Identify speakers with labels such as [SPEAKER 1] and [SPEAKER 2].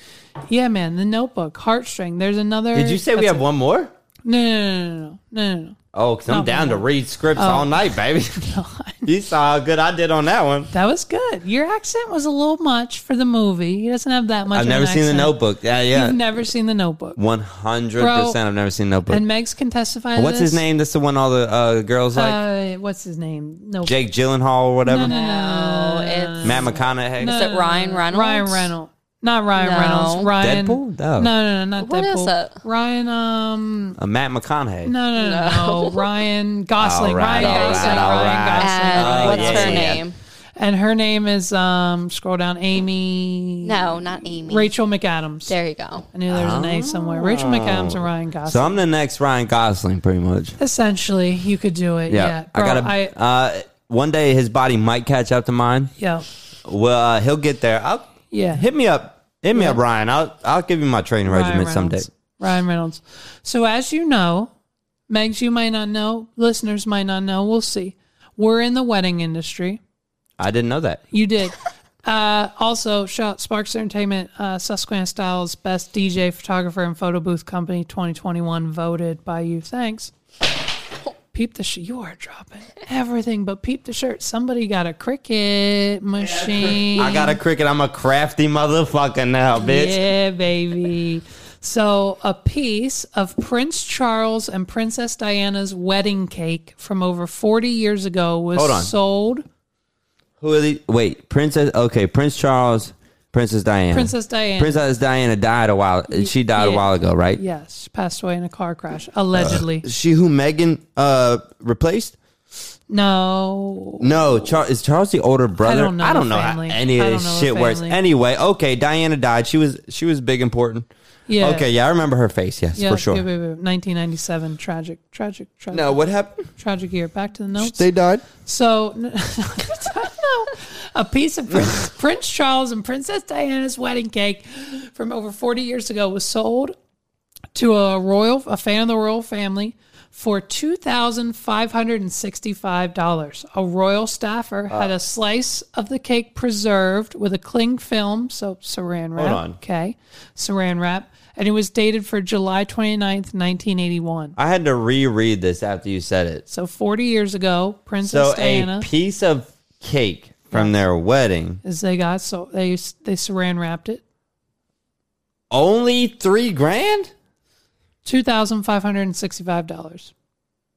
[SPEAKER 1] Yeah, man, the notebook, heartstring. There's another.
[SPEAKER 2] Did you say we
[SPEAKER 1] that's
[SPEAKER 2] have one more?
[SPEAKER 1] a- No, no, no, no, no, no, no.
[SPEAKER 2] Oh, because I'm
[SPEAKER 1] Not
[SPEAKER 2] down
[SPEAKER 1] one
[SPEAKER 2] to
[SPEAKER 1] more. Oh.
[SPEAKER 2] read scripts all night, baby. you saw how good I did on that one.
[SPEAKER 1] That was good. Your accent was a little much for the movie. He doesn't have that much.
[SPEAKER 2] I've
[SPEAKER 1] of
[SPEAKER 2] never
[SPEAKER 1] an
[SPEAKER 2] seen the
[SPEAKER 1] accent.
[SPEAKER 2] notebook. Yeah,
[SPEAKER 1] You've
[SPEAKER 2] yeah.
[SPEAKER 1] never seen the notebook.
[SPEAKER 2] One hundred
[SPEAKER 1] Bro.
[SPEAKER 2] percent. I've never seen the notebook.
[SPEAKER 1] And Megs can testify. to
[SPEAKER 2] What's
[SPEAKER 1] this.
[SPEAKER 2] his name? That's the one all the uh, girls like.
[SPEAKER 1] Uh, what's his name? No.
[SPEAKER 2] Jake Gyllenhaal or
[SPEAKER 1] No,
[SPEAKER 2] whatever.
[SPEAKER 1] no,
[SPEAKER 3] No, it's
[SPEAKER 2] Matt McConaughey.
[SPEAKER 3] is it Ryan Reynolds?
[SPEAKER 1] Ryan Reynolds. Not Ryan
[SPEAKER 3] No.
[SPEAKER 1] Reynolds. Ryan.
[SPEAKER 2] Deadpool? Oh. No.
[SPEAKER 1] No, no, no, not
[SPEAKER 3] What
[SPEAKER 1] Deadpool.
[SPEAKER 3] is it?
[SPEAKER 1] Ryan. Um.
[SPEAKER 2] Uh, Matt McConaughey.
[SPEAKER 1] No, no, no, no. Ryan Gosling.
[SPEAKER 2] All right,
[SPEAKER 1] Ryan
[SPEAKER 2] all right,
[SPEAKER 1] Gosling.
[SPEAKER 2] all right.
[SPEAKER 1] Ryan Gosling.
[SPEAKER 3] And
[SPEAKER 2] Oh,
[SPEAKER 3] what's
[SPEAKER 2] yeah,
[SPEAKER 3] her
[SPEAKER 2] yeah, yeah.
[SPEAKER 3] name?
[SPEAKER 1] And her name is um. Scroll down. Amy.
[SPEAKER 3] No, not Amy.
[SPEAKER 1] Rachel McAdams.
[SPEAKER 3] There you go.
[SPEAKER 1] I knew there was an A somewhere. Rachel McAdams and Ryan Gosling.
[SPEAKER 2] So I'm the next Ryan Gosling, pretty much.
[SPEAKER 1] Essentially, you could do it.
[SPEAKER 2] Yeah,
[SPEAKER 1] Yeah. Bro,
[SPEAKER 2] I gotta.
[SPEAKER 1] I,
[SPEAKER 2] uh, one day his body might catch up to mine.
[SPEAKER 1] yeah.
[SPEAKER 2] Well, uh, he'll get there. I'll
[SPEAKER 1] Yeah.
[SPEAKER 2] hit me up. Hit me up, Ryan. I'll I'll give you my training
[SPEAKER 1] Ryan
[SPEAKER 2] regimen someday.
[SPEAKER 1] Reynolds. Ryan Reynolds. So as you know, Megs, you might not know. Listeners might not know. We'll see. We're in the wedding industry.
[SPEAKER 2] I didn't know that.
[SPEAKER 1] You did. uh, also, shout Sparks Entertainment, uh, Susquehanna Styles, best DJ, photographer, and photo booth company 2021, voted by you. Thanks. Peep the shirt. You are dropping everything, but peep the shirt. Somebody got a cricket machine.
[SPEAKER 2] I got a cricket. I'm a crafty motherfucker now, bitch.
[SPEAKER 1] Yeah, baby. So, a piece of Prince Charles and Princess Diana's wedding cake from over 40 years ago was
[SPEAKER 2] Hold on.
[SPEAKER 1] sold.
[SPEAKER 2] Who are these? Wait, Princess. Okay, Prince Charles, Princess Diana.
[SPEAKER 1] Princess Diana.
[SPEAKER 2] Princess Diana died a while. She died a
[SPEAKER 1] yeah.
[SPEAKER 2] while ago, right?
[SPEAKER 1] Yes, she passed away in a car crash, allegedly.
[SPEAKER 2] She who Megan uh replaced?
[SPEAKER 1] no.
[SPEAKER 2] No, Char- is Charles the older brother?
[SPEAKER 1] don't know
[SPEAKER 2] I don't
[SPEAKER 1] the
[SPEAKER 2] know how
[SPEAKER 1] family.
[SPEAKER 2] any of
[SPEAKER 1] I don't
[SPEAKER 2] this
[SPEAKER 1] know the
[SPEAKER 2] shit works.
[SPEAKER 1] family.
[SPEAKER 2] Anyway, okay, Diana died. She was she was big important.
[SPEAKER 1] Yeah.
[SPEAKER 2] Okay, yeah, I remember her face. Yes,
[SPEAKER 1] Yeah,
[SPEAKER 2] for sure.
[SPEAKER 1] yeah, yeah, yeah. 1997. Tragic, tragic, tragic.
[SPEAKER 2] No, what happened?
[SPEAKER 1] Tragic year. Back to the notes.
[SPEAKER 2] They died.
[SPEAKER 1] So, no, a piece of Prince, Prince Charles and Princess Diana's wedding cake from over 40 years ago was sold to a royal, a fan of the royal family, for two thousand five hundred and sixty-five dollars. A royal staffer had a slice of the cake preserved with a cling film, so saran wrap.
[SPEAKER 2] on.
[SPEAKER 1] Okay, saran wrap, and it was dated for July 29th, nineteen eighty-one.
[SPEAKER 2] I had to reread this after you said it.
[SPEAKER 1] So, 40 years ago, Princess
[SPEAKER 2] So
[SPEAKER 1] Diana.
[SPEAKER 2] a piece of cake from their wedding,
[SPEAKER 1] is they got so they they saran wrapped it.
[SPEAKER 2] only three grand.
[SPEAKER 1] Two thousand five hundred and sixty five dollars.